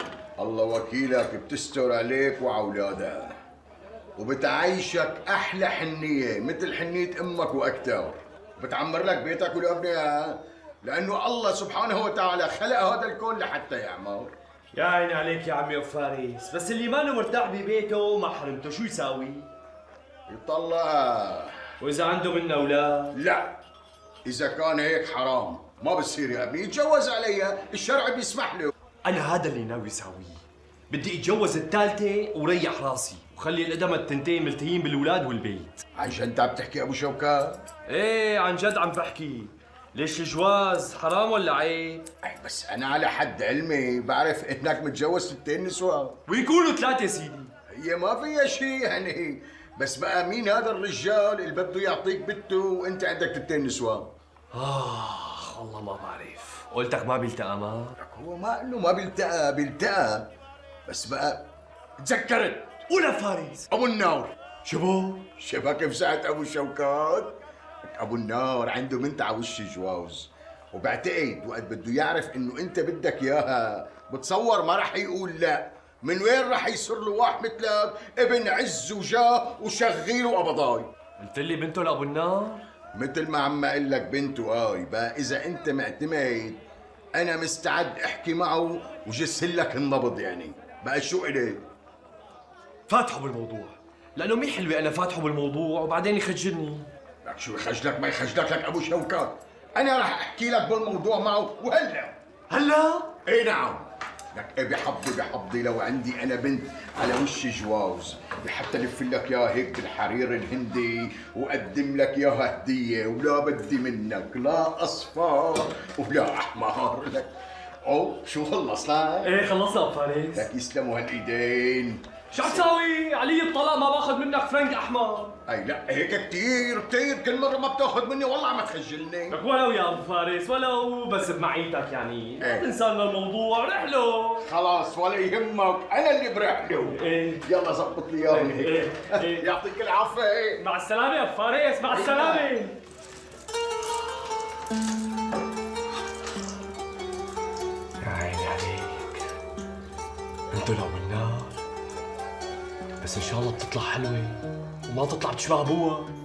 الله وكيلك بتستر عليك وعولادها. وبتعيشك أحلى حنية مثل حنية أمك وأكتر. بتعمر لك بيتك ولأبنها. لأنه الله سبحانه وتعالى خلق هذا الكون لحتى يعمر. يا عيني عليك يا عمي فارس بس اللي ما مرتاح ببيته ما حرمته شو يساوي؟ يطلع. وإذا عنده من أولاد؟ لا. إذا كان هيك حرام. ما بصير يا ابني يتجوز عليها الشرع بيسمح له. أنا هذا اللي ناوي اساويه بدي أتجوز الثالثة وريح راسي وخلي القدم التنتين ملتهين بالأولاد والبيت. عن جد انت عم تحكي أبو شوكات إيه عن جد عم بحكي. ليش الجواز حرام ولا عيب؟ أي بس أنا على حد علمي بعرف انك متجوز ستين نسوة. ويكونوا ثلاثة سيدي. هي ما فيها شيء يعني. بس بقى مين هذا الرجال اللي بده يعطيك بنته وأنت عندك تتين نسوة؟ اخ والله ما بعرف. قلتك ما بيلتقى ما لك هو ما انه ما بيلتقى بيلتقى بس بقى تذكرت. ولا فارس. أبو النار شبو؟ شبك كيف ساعة أبو شوكات. أبو النار عنده بنت على وش جواز وبعتقد وقت بده يعرف إنه أنت بدك إياها. بتصور ما رح يقول لا. من وين رح يصير له واحد مثلك ابن عز وجاه وشغيل وقبضاي قلت لي بنته لأبو النار مثل ما عم أقول لك بنته هاي بقى إذا أنت معتمد أنا مستعد أحكي معه وجسل لك النبض يعني. بقى شو إلي؟ فاتحوا بالموضوع لأنه مي حلوة أنا فاتحه بالموضوع وبعدين يخجلني. لك شو يخجلك؟ ما يخجلك لك أبو شوكات. أنا رح أحكي لك بالموضوع معه وهلا. هلا؟ إي نعم. لك إيه بحبضي بحبضي لو عندي أنا بنت على وش جواز حتى ألف لك اياها هيك بالحرير الهندي وأقدم لك اياها هدية ولا بدي منك لا اصفر ولا احمر لك أو شو خلصنا؟ إيه خلصنا فارس. لك يسلموا هالإيدين. شو عم تساوي؟ علي الطلاق ما باخذ منك فرنك أحمر. أي لا هيك كثير كثير كل مرة ما بتاخذ مني والله عم تخجلني. لك ولو يا أبو فارس ولو بس بمعيتك يعني إيه. لا تنسى لنا الموضوع رحله خلاص ولا يهمك أنا اللي برح له. إيه. يلا زبط لي اياه من هيك إيه، إيه. يعطيك العافية. مع السلامة يا أبو فارس مع السلامة. يا عيني عليك. أنتوا لو النار بس إن شاء الله بتطلع حلوة. وما تطلع بتشبه أبوها.